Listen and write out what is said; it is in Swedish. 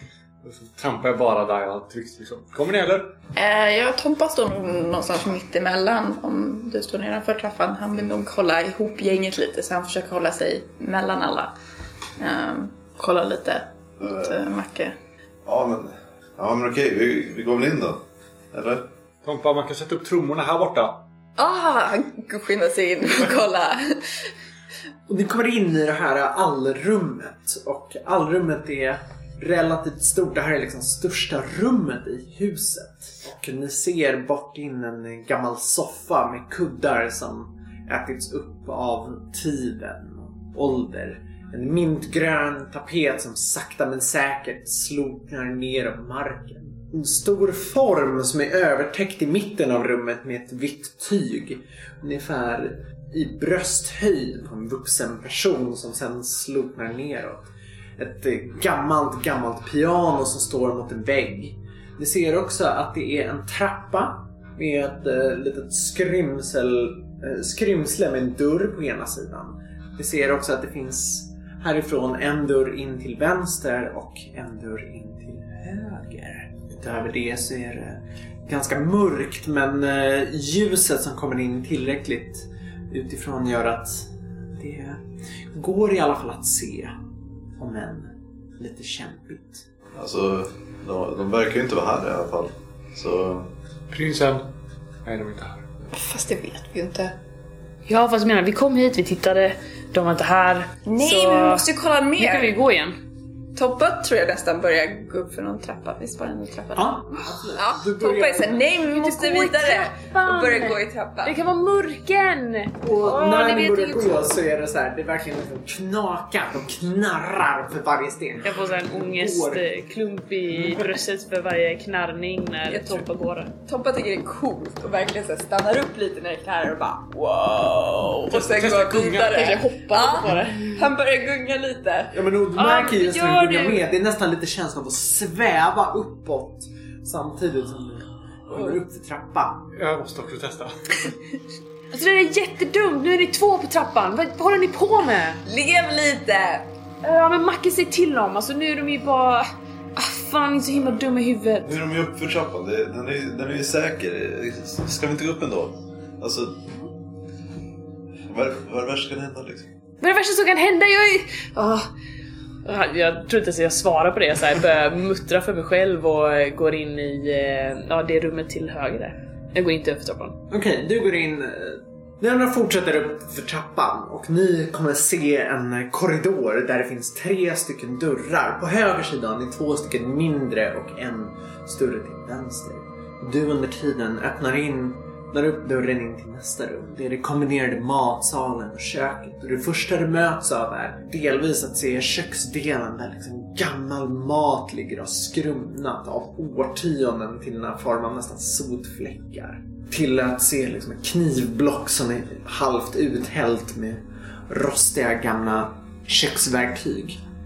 Och så trampar jag bara där jag har tryckt liksom. Kommer ni eller? Eh, jag och Tompa står nog någonstans mitt emellan om du står nedanför trappan. Han vill nog hålla ihop gänget lite så han försöker hålla sig mellan alla. Eh, kolla lite mot eh, Macke. Ja men, ja, men okej, vi, vi går väl in då. Eller? Tompa, man kan sätta upp trummorna här borta. Ah, han skyndar sig in och kolla. Och ni kommer in i det här allrummet och allrummet är relativt stort. Det här är liksom största rummet i huset. Och ni ser bort in en gammal soffa med kuddar som ätits upp av tiden och ålder. En mintgrön tapet som sakta men säkert sloknar ner av marken. En stor form som är övertäckt i mitten av rummet med ett vitt tyg. Ungefär i brösthöjd på en vuxen person som sen sloknar neråt. Ett eh, gammalt, gammalt piano som står mot en vägg. Ni ser också att det är en trappa med ett eh, litet skrymsel, eh, skrymsle med en dörr på ena sidan. Ni ser också att det finns härifrån en dörr in till vänster och en dörr in till höger. Utöver det så är det ganska mörkt men eh, ljuset som kommer in tillräckligt utifrån gör att det går i alla fall att se. Om än lite kämpigt. Alltså, de, de verkar ju inte vara här i alla fall. Så Prinsen. Nej, de är inte här. Fast det vet vi ju inte. Ja fast jag menar, vi kom hit, vi tittade, de var inte här. Nej, så... men vi måste ju kolla Nu kan vi mer. gå igen. Toppa tror jag nästan börjar gå upp för någon trappa. Visst var det någon trappa? Ja, Ja, Du Toppa börjar- är såhär, nej men vi måste gå i vidare. trappan. Och börjar gå i trappan. Det kan vara mörken! Och Åh, när ni ni vet börjar ingenting. gå så är det så här, det verkligen liksom knakar. De knarrar för varje sten. Jag får sån här ångestklump i bröstet för varje knarrning när Jag tror- Toppa går. Alltså, Toppa tycker det är coolt och verkligen så här stannar upp lite när det knarrar och bara wow. Och sen går han vidare. Ja, han börjar gunga lite. Ja men Odd Ja, märker ju men just gör när du gungar det. med. Det är nästan lite känslan av att sväva uppåt samtidigt som du kommer upp för trappan. Jag måste också testa. Alltså det är jättedumt, nu är ni två på trappan. Vad, vad håller ni på med? Lev lite! Ja men Macke säg till dem, alltså nu är de ju bara... Ah, fan, ni är så himla dumma i huvudet. nu är de ju uppför trappan. Det- Den är, ju- den är ju säker. Ska vi inte gå upp ändå? Alltså, vad vad är det värsta som kan hända liksom? Vad är det värsta som kan hända? Jag är... Ah. Ah, Jag tror inte ens jag svarar på det. Så här, jag börjar muttra för mig själv och eh, går in i eh, ja, det rummet till höger där. Jag går inte upp för trappan. Okej, du går in. eh, Ni andra fortsätter upp för trappan och ni kommer se en korridor där det finns tre stycken dörrar. På höger sida har ni två stycken mindre och en större till vänster. Du under tiden öppnar in öppnar upp dörren in till nästa rum. Det är det kombinerade matsalen och köket. Och det första du möts av är delvis att se köksdelen där liksom gammal mat ligger och skrumnat av årtionden till den här form av nästan sotfläckar. Till att se liksom ett knivblock som är halvt uthällt med rostiga gamla köksverktyg.